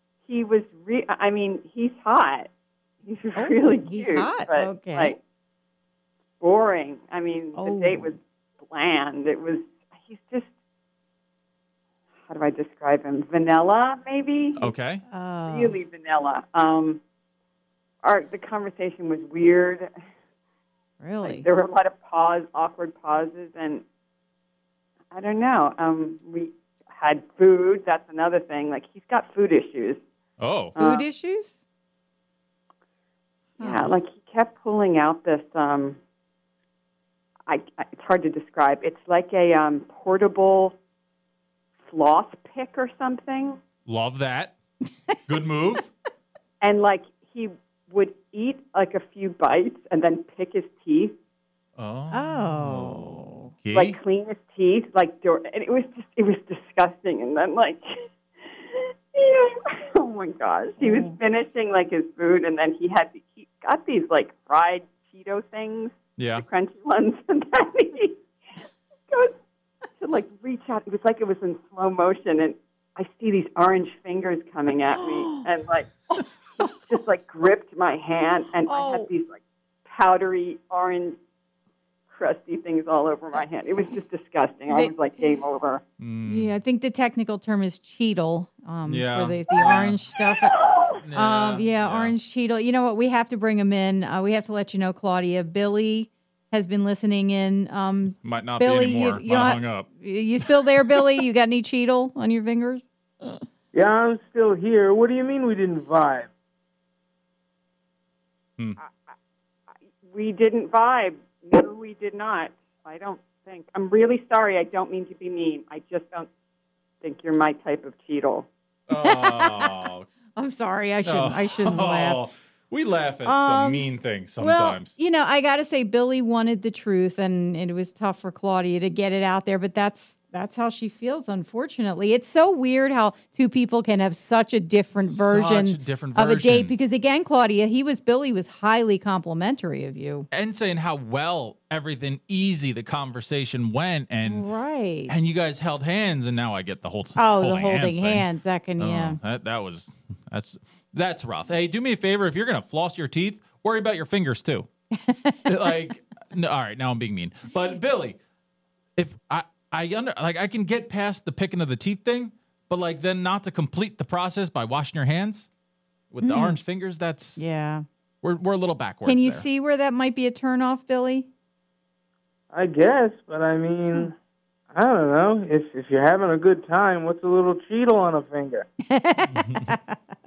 he was. Re- I mean, he's hot. He's really cute. Oh, he's hot. but, Okay. Like, boring. I mean, Oh. the date was bland. It was. He's just. How do I describe him? Vanilla, maybe. Okay. Oh. Really vanilla. Um, our the conversation was weird. Really? There were a lot of pause, awkward pauses, and I don't know. Um, we had food. That's another thing. Like he's got food issues. Oh, Food issues? Yeah, like he kept pulling out this. Um, I, I it's hard to describe. It's like a um, portable floss pick or something, love that. Good move. and like he would eat like a few bites and then pick his teeth, Oh. Key? like clean his teeth, like dur- and it was just it was disgusting. And then like, yeah, oh my gosh, he was finishing like his food, and then he had to, he got these like fried Cheeto things. yeah. the crunchy ones, and then he goes to like reach out. It was like it was in slow motion, and I see these orange fingers coming at me, and like just like gripped my hand, and I had these like powdery orange crusty things all over my hand. It was just disgusting. I They- was like game over. Yeah, I think the technical term is cheetle. Um, Mm. Yeah. For the, the orange stuff. Um, yeah, Orange Cheetle. You know what? We have to bring him in. Uh, we have to let you know, Claudia. Billy has been listening in. Um, Might not Billy, be you- anymore. you Might have don't- hung up. you still there, Billy? You got any Cheetle on your fingers? Yeah, I'm still here. What do you mean we didn't vibe? We didn't vibe. No, we did not. I don't think. I'm really sorry. I don't mean to be mean. I just don't think you're my type of Cheetle. Oh, I'm sorry. I shouldn't. I shouldn't laugh. Oh, We laugh at Um, some mean things Well, sometimes. you know, I gotta say, Billy wanted the truth, and it was tough for Claudia to get it out there. But that's that's how she feels. Unfortunately, it's so weird how two people can have such a different version, a different of a version. date. Because again, Claudia, he was Billy was highly complimentary of you. and saying how well everything easy the conversation went, and Right. and you guys held hands, and now I get the whole t- Oh, holding the holding hands hands, thing. that can, Oh, yeah. that that was that's that's rough. Hey, do me a favor if you're gonna floss your teeth, worry about your fingers too. like, no, all right, now I'm being mean, but Billy, if I I under like I can get past the picking of the teeth thing, but like then not to complete the process by washing your hands with the orange fingers, that's Hmm. Yeah. we're we're a little backwards. Can you there. see where that might be a turnoff, Billy? I guess, but I mean, I don't know. If if you're having a good time, what's a little cheetle on a finger?